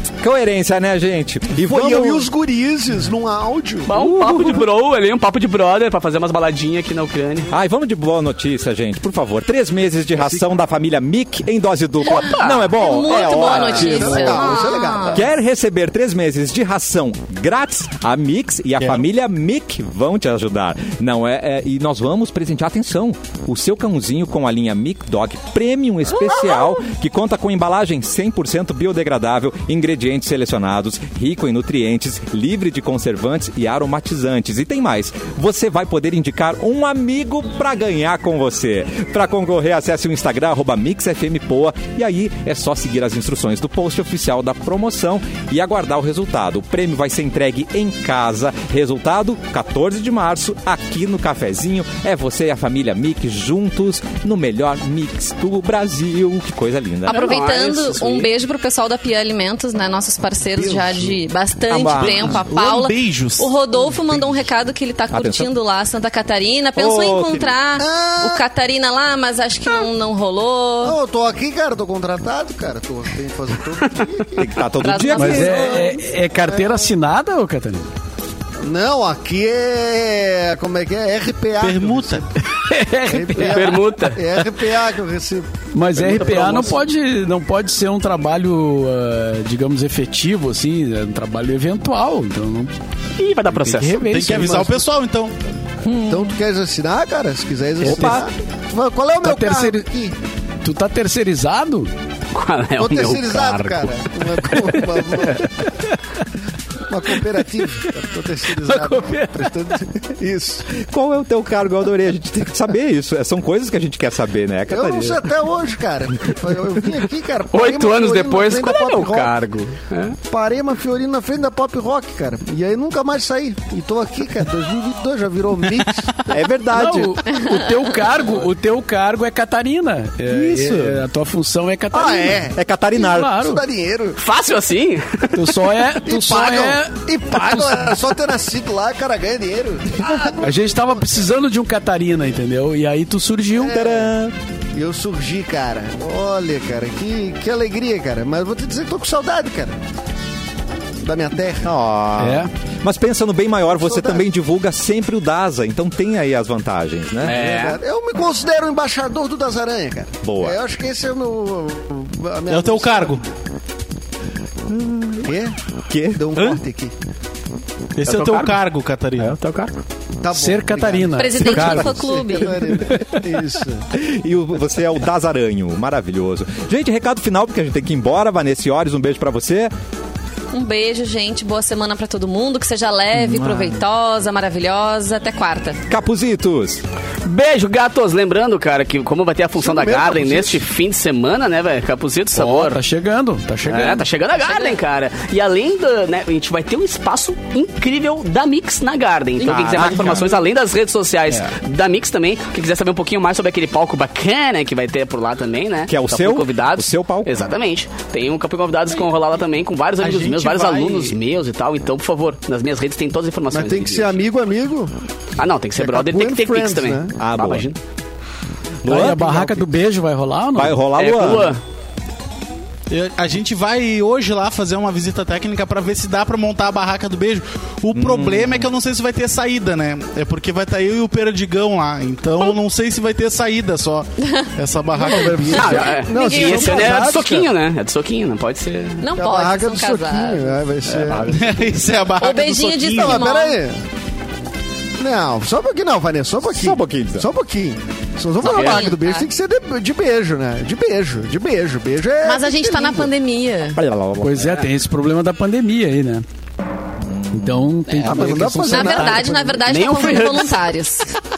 Coerência, né, gente? E Pô, vamos... e eu e os gurizes num áudio. Mas Um papo de bro, ali, um papo de brother pra fazer umas baladinhas aqui na Ucrânia. Ai, vamos de boa notícia, gente, por favor. Três meses de ração da família Mick em dose dupla. Não, é bom? Muito é boa ótimo. notícia. Ah. Isso é legal, isso é legal. Quer receber três meses de ração grátis? A Mix e a família Mick vão te ajudar. Não é, é- E nós vamos presentear atenção. O seu cãozinho com a linha Mick Dog Premium Especial, que conta com embalagem 100% biodegradável, ingredientes selecionados, rico em nutrientes, livre de conservantes e aromatizantes. E tem mais. Você vai poder indicar um amigo pra ganhar com você. Pra concorrer, acesse o Instagram arroba mixfmpoa e aí é só seguir as instruções do post oficial da promoção e aguardar o resultado. O prêmio vai ser entregue em casa. Resultado 14 de março aqui no cafezinho. É você e a família Mix juntos no melhor mix do Brasil. Que coisa linda. né? Aproveitando, Isso aí. um beijo pro pessoal da Pia Alimentos, né? Nossos parceiros já de bastante Ah, tempo. A Paula. Beijos. O Rodolfo mandou um recado que ele tá curtindo lá, Santa Catarina. Pensou em Ô, encontrar o Catarina lá, mas acho que não, não rolou. Não, eu tô aqui, cara, tô contratado, cara. Tô, tenho que fazer tudo aqui. Tem que estar todo Traz dia. umas Mas mesmo. é, é- é carteira assinada, ô Catarina? Não, aqui é. Como é que é? RPA. Permuta. RPA. Permuta. É RPA que eu recebo. Mas É Pergunta RPA pra não moça. pode, não pode ser um trabalho, ah, digamos, efetivo, assim, é um trabalho eventual. Então não tem Ih, vai dar que processo. rever Tem isso é que aí, avisar o mas- pessoal, então. Então tu queres assinar, cara? Se quiseres Opa. assinar. Opa. Qual é o meu Tá terceiri- cargo aqui? Tu tá terceirizado? Qual é Tô o meu terceirizado, cargo? cara. Uma, uma- uma- uma cooperativa. Tô terceirizado. Prestando- Isso. Qual é o teu cargo? Eu adorei. A gente tem que saber isso. É, São coisas que a gente quer saber, né, Eu Catarina? não sei até hoje, cara. Eu, eu vim aqui, cara. parei Oito uma anos Fiorina depois, na qual frente é da o meu Pop Rock. cargo? Parei uma Fiorina na frente da Pop Rock, cara. E aí nunca mais saí. E tô aqui, cara. 2022 já virou mix. É verdade. Não, o, o teu cargo, o teu cargo é Catarina. É, Isso. é- a tua função é Catarina. Ah, é? É Catarinar. Isso Claro. dá dinheiro. Fácil assim? Tu só é, tu E só pagam. é. E pagam. Era só ter nascido lá, cara, ganha dinheiro. A gente tava precisando de um Catarina, entendeu? E aí tu surgiu. É. Tcharam. E eu surgi, cara. Olha, cara, que, que alegria, cara. Mas vou te dizer que tô com saudade, cara. Da minha terra. Ó. É. Mas pensa no bem maior, você Saudade. também divulga sempre o DASA, então tem aí as vantagens, né? É. Eu me considero o embaixador do Das Aranha, cara. Boa. Eu acho que esse é o meu. a minha É o teu missão. cargo. Quê? Que? Deu um corte aqui. Esse é o teu cargo, Catarina. É, tá o cara. Tá bom, Ser obrigado. Catarina. Presidente Cara, do fã-clube. Isso. E o- você é o Dazaranho, maravilhoso. Gente, recado final, porque a gente tem que ir embora. Vanessa Ores, um beijo pra você. Um beijo, gente. Boa semana pra todo mundo. Que seja leve, proveitosa, maravilhosa. Até quarta. Capuzitos. Beijo, gatos. Lembrando, cara, que como vai ter a função Isso da mesmo, Garden Capuzito. neste fim de semana, né, velho? Capuzito, Ó, sabor. tá chegando, tá chegando. É, tá chegando a Garden, cara. E além da, né, a gente vai ter um espaço incrível da Mix na Garden. Então, quem quiser mais informações, além das redes sociais da Mix também, quem quiser saber um pouquinho mais sobre aquele palco bacana que vai ter por lá também, né? Que é o Capri seu? Convidados. O seu palco? Exatamente. Tem um Capri Convidados que vão rolar lá também, com vários amigos gente meus, vários vai- alunos meus e tal. Então, por favor, nas minhas redes tem todas as informações. Mas tem que vídeos. ser amigo, amigo. Ah, não, tem que ser É brother, tem que ter Capu and Pix também. Friends, né? Ah, boa. imagina. Aí a Luan, barraca do beijo vai rolar ou não? vai rolar É, Luan. Luan. Eu- A gente vai hoje lá fazer uma visita técnica pra ver se dá pra montar a barraca do beijo. O problema é que eu não sei se vai ter saída, né? É porque vai estar eu e o Perdigão lá. Então eu não sei se vai ter saída só essa barraca do beijo. Ah, é. Não, e vocês esse são né, é de casados, soquinho, né? É de soquinho, não pode ser. Não É a pode, barraca vocês do são casados. soquinho. é, vai ser. Isso é a barraca O beijinho do de soquinho. Não, mas Simão. peraí. Não, só um pouquinho não, Vanessa, só um pouquinho. Só um pouquinho, então. Só um pouquinho. Se nós vamos falar beijo. barraca do beijo, Tá. tem que ser de, de beijo, né? De beijo, de beijo. Beijo é... Mas a gente tá na língua. pandemia. Pois é, tem esse problema da pandemia aí, né? Então É, tem que Ah, mas não dá pra fazer Na nada. verdade, na verdade, Nem tá o convocando Fernandes. voluntários.